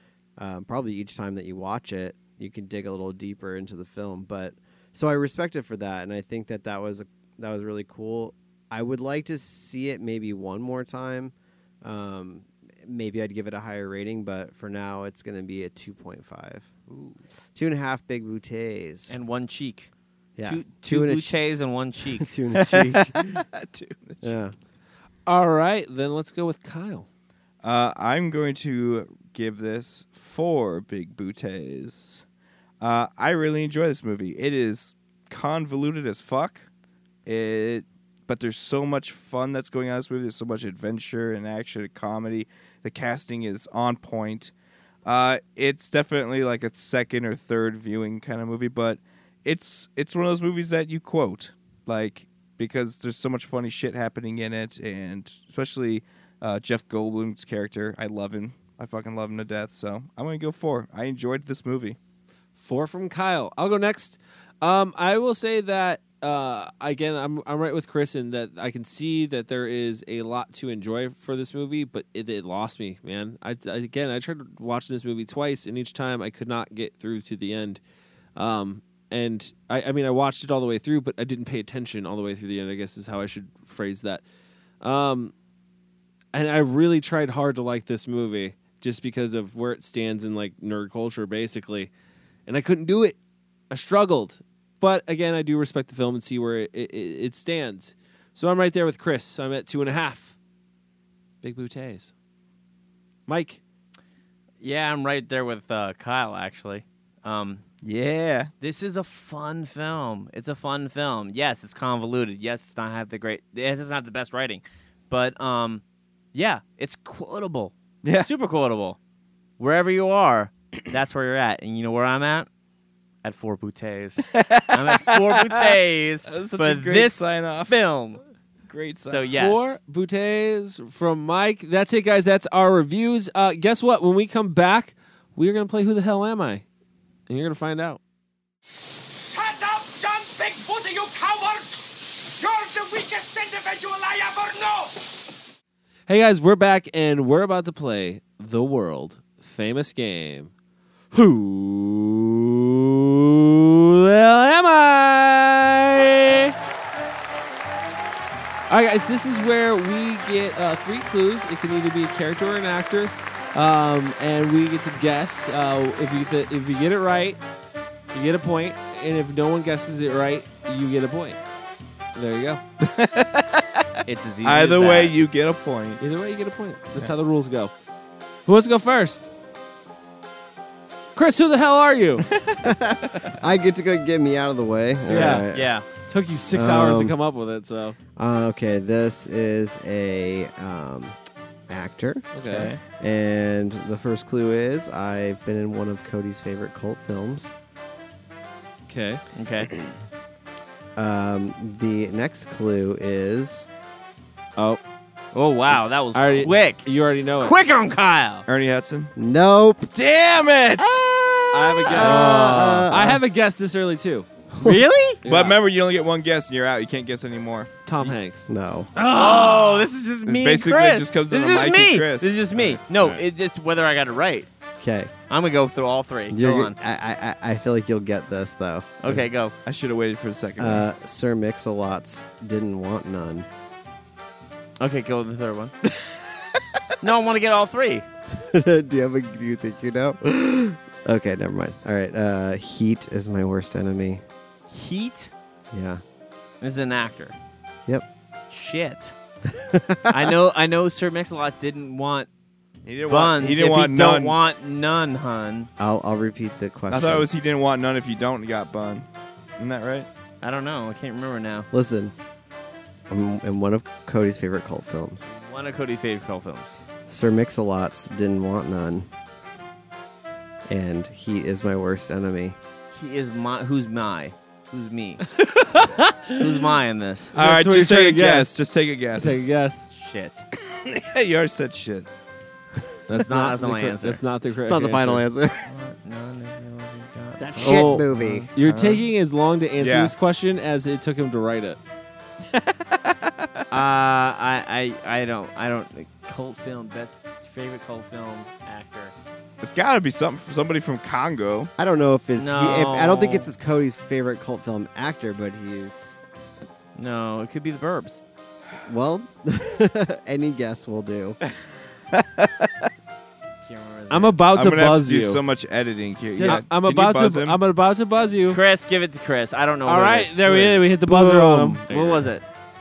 Um, probably each time that you watch it, you can dig a little deeper into the film. But so I respect it for that, and I think that that was a, that was really cool. I would like to see it maybe one more time. Um, maybe I'd give it a higher rating, but for now it's going to be a 2.5. Two and a half big bouteilles. And one cheek. Yeah. Two, Two two, and a bouches and one cheek. Two and a cheek. yeah. All right, then let's go with Kyle. Uh, I'm going to give this four big booties. Uh, I really enjoy this movie. It is convoluted as fuck. It, but there's so much fun that's going on in this movie. There's so much adventure and action and comedy. The casting is on point. Uh, it's definitely like a second or third viewing kind of movie, but it's it's one of those movies that you quote like because there's so much funny shit happening in it, and especially uh, Jeff Goldblum's character. I love him. I fucking love him to death. So I'm gonna go four. I enjoyed this movie. Four from Kyle. I'll go next. Um, I will say that uh, again, I'm I'm right with Chris in that I can see that there is a lot to enjoy for this movie, but it, it lost me, man. I, I- again, I tried watching this movie twice, and each time I could not get through to the end. Um, and I, I mean, I watched it all the way through, but I didn't pay attention all the way through the end. I guess is how I should phrase that. Um, and I really tried hard to like this movie just because of where it stands in like nerd culture, basically. And I couldn't do it. I struggled, but again, I do respect the film and see where it, it, it stands. So I'm right there with Chris. I'm at two and a half. Big bouteilles. Mike, Yeah, I'm right there with uh, Kyle actually. Um, Yeah. this is a fun film. It's a fun film. Yes, it's convoluted. Yes, it's not have the great. It doesn't have the best writing, but um, yeah, it's quotable. Yeah. super quotable. Wherever you are, that's where you're at. And you know where I'm at? At four bouteilles. I'm at four bouteilles That was such for a great this sign off. film. Great. Sign So yes, four bouteilles from Mike. That's it, guys. That's our reviews. Uh, guess what? When we come back, we're going to play Who the Hell Am I? And you're going to find out. Shut up, John Big Buddha, you coward! You're the weakest individual I ever know! Hey guys, we're back and we're about to play the world famous game. Who the hell am I? All right, guys, this is where we get uh, three clues. It can either be a character or an actor, um, and we get to guess. Uh, if you get the, if you get it right, you get a point, and if no one guesses it right, you get a point. There you go. it's as easy Either as way, that. you get a point. Either way, you get a point. That's how the rules go. Who wants to go first? Chris, who the hell are you? I get to go get me out of the way. All Yeah. right. yeah. Took you six hours to Um, come up with it, so Uh, okay, this is a um, actor. okay. And the first clue is I've been in one of Cody's favorite cult films. Okay. Okay. Um, the next clue is Oh, Oh wow, that was I already- quick. you already know it. Quick on Kyle. Ernie Hudson. nope. Damn it! Ah! I have a guess. Uh, uh. I have a guess this early too. Really? But remember, you only get one guess and you're out. You can't guess anymore. Tom Hanks. No. Oh, this is just It's me. and basically Chris. just comes this down to is Mike me. and Chris. This is just me. No, it, it's whether I got it right. Okay. I'm gonna go through all three. You're go go- on. I, I I feel like you'll get this though. Okay, go. I should have waited for the second Uh, Sir Mix-a-Lots didn't want none. Okay, go with the third one. no, I want to get all three. do you have a, Do you think you know? okay, never mind. All right. Uh, heat is my worst enemy. Heat Yeah. is an actor. Yep. Shit. I know. I know. Sir Mix-a-Lot didn't want. He didn't buns want- he didn't if want he none. Don't want none, hun. I'll I'll repeat the question. I thought it was he didn't want none if you don't got bun. Isn't that right? I don't know. I can't remember now. Listen, I'm in one of Cody's favorite cult films. One of Cody's favorite cult films. Sir Mix-a-Lots didn't want none, and he is my worst enemy. He is my. Who's my? Who's me? who's my in this? All right, just take a guess. Just take a guess. Take a guess. Shit. Hey, you already said shit. That's not- that's the not my cor- answer. That's not the correct. It's not the final answer. Uh, That shit Oh, movie. Uh-huh. You're taking as long to answer Yeah. this question as it took him to write it. Uh, I, I, I don't, I don't. Cult film, best favorite cult film actor. It's got to be something for somebody from Congo. I don't know if it's. He, if, I don't think No. it's his Cody's favorite cult film actor, but he's No, it could be The Burbs. well. any guess will do. Can't remember his I'm name. about I'm to gonna have buzz to do you. so much editing here. Just- yeah. I- I'm Can you about buzz to. him? I'm about to buzz you. Chris, give it to Chris. I don't know. All what it right, is. there we What- did. We hit the buzzer on Boom. him. What was it?